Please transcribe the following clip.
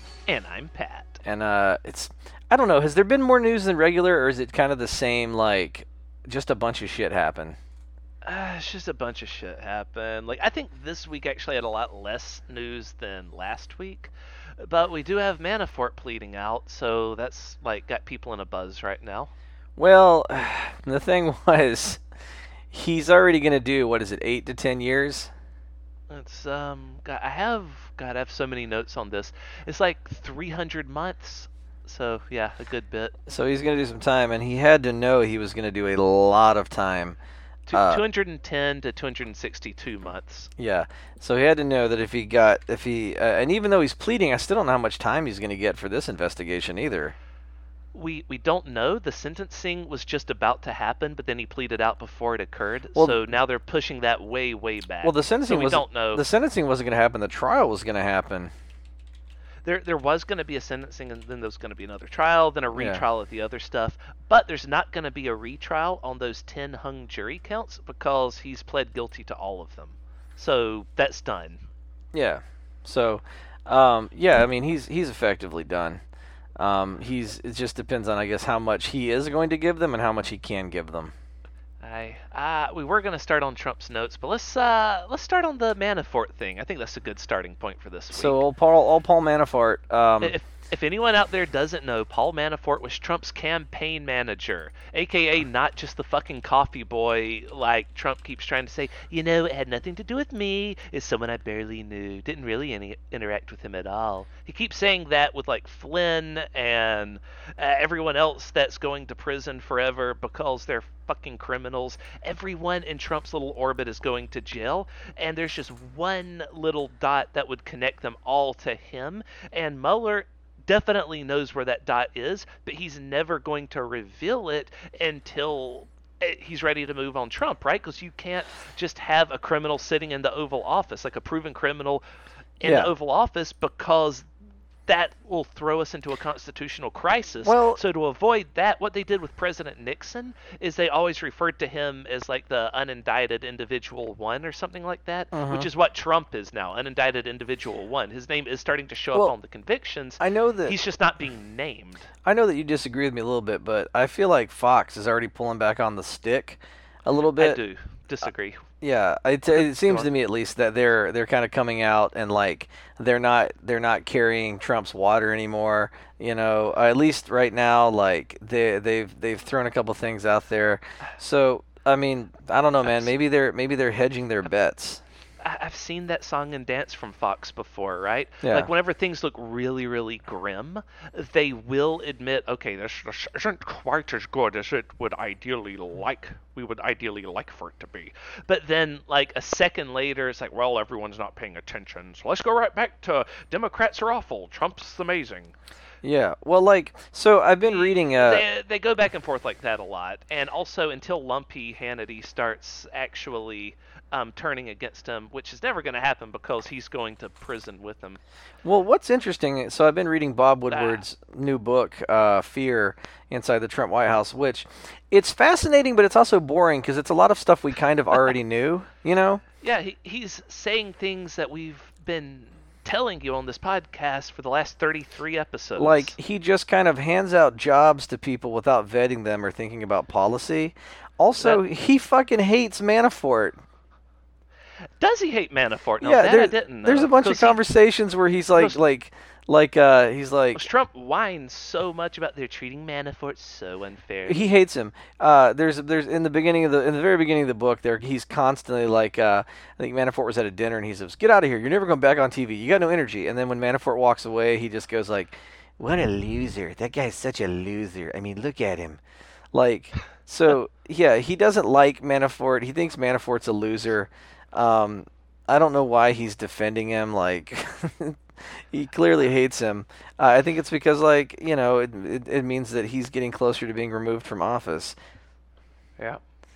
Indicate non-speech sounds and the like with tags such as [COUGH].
And I'm Pat. and uh, it's I don't know. Has there been more news than regular, or is it kind of the same? Like, just a bunch of shit happen. Uh, it's just a bunch of shit happened. Like I think this week actually had a lot less news than last week, but we do have Manafort pleading out, so that's like got people in a buzz right now. Well, [SIGHS] the thing [LAUGHS] was, he's already gonna do what is it, eight to ten years? It's um, God, I have God, I have so many notes on this. It's like 300 months. So yeah, a good bit. So he's gonna do some time, and he had to know he was gonna do a lot of time. Two, Uh, 210 to 262 months. Yeah. So he had to know that if he got, if he, uh, and even though he's pleading, I still don't know how much time he's gonna get for this investigation either. We we don't know. The sentencing was just about to happen, but then he pleaded out before it occurred. Well- so now they're pushing that way way back. Well, the sentencing so we was don't know. the sentencing wasn't gonna happen. The trial was gonna happen. There there was going to be a sentencing, and then there was going to be another trial, then a Yeah. retrial of the other stuff. But there's not going to be a retrial on those ten hung jury counts because he's pled guilty to all of them. So that's done. Yeah. So, um, yeah, I mean, he's he's effectively done. Um, he's it just depends on I guess how much he is going to give them and how much he can give them. I uh, we were going to start on Trump's notes, but let's uh let's start on the Manafort thing. I think that's a good starting point for this week. So old Paul, old Paul Manafort. Um, If, if anyone out there doesn't know, Paul Manafort was Trump's campaign manager, aka not just the fucking coffee boy like Trump keeps trying to say. You know, it had nothing to do with me. It's someone I barely knew. Didn't really any interact with him at all. He keeps saying that with like Flynn and uh, everyone else that's going to prison forever because they're fucking criminals. Everyone in Trump's little orbit is going to jail, and there's just one little dot that would connect them all to him. And Mueller definitely knows where that dot is, but he's never going to reveal it until eh, he's ready to move on Trump, right? Because you can't just have a criminal sitting in the Oval Office, like a proven criminal in Yeah. the Oval Office, because that will throw us into a constitutional crisis. Well- so to avoid that, what they did with President Nixon is they always referred to him as like the unindicted individual one or something like that, Uh-huh. which is what Trump is now, unindicted individual one. His name is starting to show Well, up on the convictions. I know that He's just not being named. I know that you disagree with me a little bit, but I feel like Fox is already pulling back on the stick a little bit. I do disagree. Yeah, it, it seems to me at least that they're they're kind of coming out and like they're not they're not carrying Trump's water anymore. You know, at least right now, like they they've they've thrown a couple things out there. So I mean, I don't know, man. Maybe they're maybe they're hedging their bets. I've seen that song and dance from Fox before, right? Yeah. Like whenever things look really, really grim, they will admit, okay, this, this isn't quite as good as it would ideally like. We would ideally like for it to be. But then, like a second later, it's like, well, everyone's not paying attention, so let's go right back to Democrats are awful, Trump's amazing. Yeah. Well, like so I've been reading. Uh, they, they go back and forth like that a lot, and also until Lumpy Hannity starts actually um, turning against him, which is never going to happen because he's going to prison with him. Well, what's interesting, so I've been reading Bob Woodward's new book, uh, Fear, Inside the Trump White House, which it's fascinating, but it's also boring because it's a lot of stuff we kind of [LAUGHS] already knew, you know? Yeah, he, he's saying things that we've been telling you on this podcast for the last 33 episodes. Like, he just kind of hands out jobs to people without vetting them or thinking about policy. Also, he fucking hates Manafort. Does he hate Manafort? No, yeah, that there- I didn't. there's a bunch of 'cause he- conversations where he's like, like, like, uh, he's like, Trump whines so much about they're treating Manafort so unfair. he hates him. Uh, there's there's in the beginning of the in the very beginning of the book there he's constantly like uh, I think Manafort was at a dinner and he says get out of here you're never going back on TV you got no energy and then when Manafort walks away he just goes like what a loser that guy's such a loser I mean look at him like so yeah he doesn't like Manafort he thinks Manafort's a loser um, I don't know why he's defending him like [LAUGHS] he clearly hates him. Uh, I think it's because, like, you know, it, it, it means that he's getting closer to being removed from office. yeah.